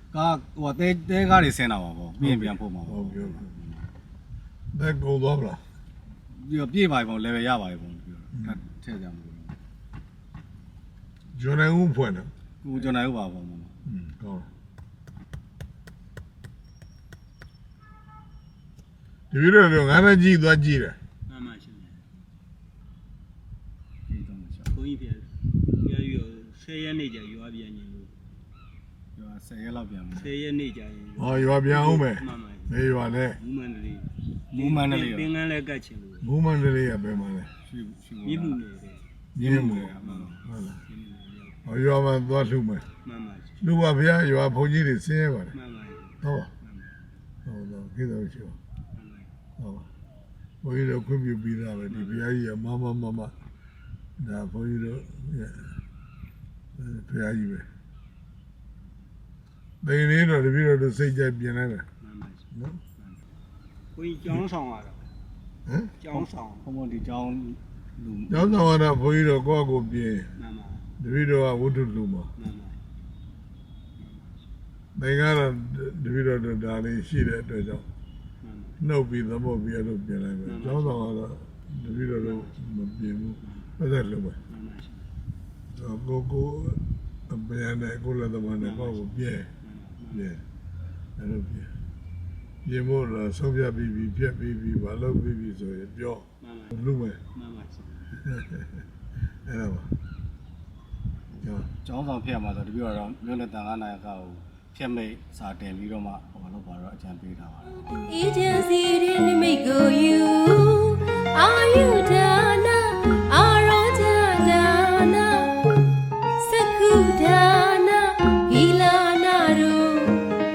ကားဟိုတဲတဲကားတွေဆင်းတာပါပေါ့ပြင်ပြန်ဖို့မှာဟောပေါ့ပြောတယ်ဒါကိုသွားပါလားပြီးတော့ပြေးပါပြီပေါ့ level ရပါပြီပေါ့ပြီးတော့ထည့်ကြမှာဂျွန်နိုင်ဦးဖွင့်တယ်ကိုကျွန်တော်ရပါပေါ့อืมကော င်းဒီလိုတော့ငါလည်းကြည့်သွားကြည့်တယ်မှန်မှရှင်ဗျာဒီတော့မချောဘုန်းကြီးပြန်ရရ10ရက်နေ့ကျရွာပြန်ရင်လို့ကျော်10ရက်လောက်ပြန်မယ်10ရက်နေ့ကျရင်ဟောရွာပြန်အောင်မယ်မှန်ပါမေးရွာလဲမူးမန္တလေးမူးမန္တလေးပင်ကန်းလဲကတ်ချင်လို့မူမန္တလေးကပဲမှာလဲရှိရှိမြင့်မှုနေတယ်မြင်းမှုရမှန်ပါဟုတ်လားမြင့်မှုနေတယ်ဟောရွာမှာသွားလှူမယ်မှန်ပါလူပါဗျာရွာဘုန်းကြီးတွေဆင်းရဲပါတယ်မှန်ပါဟုတ်ပါဟုတ်တော့ခေတ္တရှိပါဟုတ်ပါ ဘုန်းကြီးတို့ခွင့်ပြုပြီးသားပဲဒီဘုရားကြီးကမမမမဒါဘုန်းကြီးတို့ရဲ့ဘုရားကြီးပဲဒေင်းလေးတော့တပည့်တော်တို့စိတ်ကြိုက်ပြင်လိုက်တယ်မှန်ပါနော်ဘုန်းကြီးကျောင်းဆောင်ရတာဟမ်ကျောင်းဆောင်ဘုံဘုံဒီကျောင်းလူကျောင်းတော်ကတော့ဘုန်းကြီးတို့ကိုယ့်အကိုပြင်မှန်ပါတပည့်တော်ကဝတ္ထုလူမှာမှန်ပါသင်္ကတော့တပည့်တော်တို့ဒါလေးရှိတဲ့အတွက်ကြောင့်မှ န်ပါနှုတ်ပြီးသမုတ်ပြီးအဲ့လိုပြင်လိုက်မယ်ကျောင်းတော်ကတော့တပည့်တော်တို့မပြင်ဘူးအဲ့ဒါလုံးပဲမှန်ပါရှင်ကိုကိုအပြန်နဲ့ကိုလည်းသမားနဲ့ကိုကိုပြဲပြဲအဲ့လိုပြဲပြင်ဖို့လားဆုံးဖြတ်ပြီးပြီးပြက်ပြီးပြီးမလုပ်ပြီးပြီးဆိုရင်ပြောမှန်ပါလူမယ်မှန်ပါရှင်အဲ့ဒါပါကျောင်းကျောင်းဆောင်ဖျက်မှာဆိုတပြည့်တော့မြို့နယ်တန်ခါနာယကကို ဖျက်မိတ်စာတင်ပြီးတော့မှဟိုလောက်ပါတော့အကြံပေးထားပါတယ် Agency တွေနိမိတ်ကို you are you done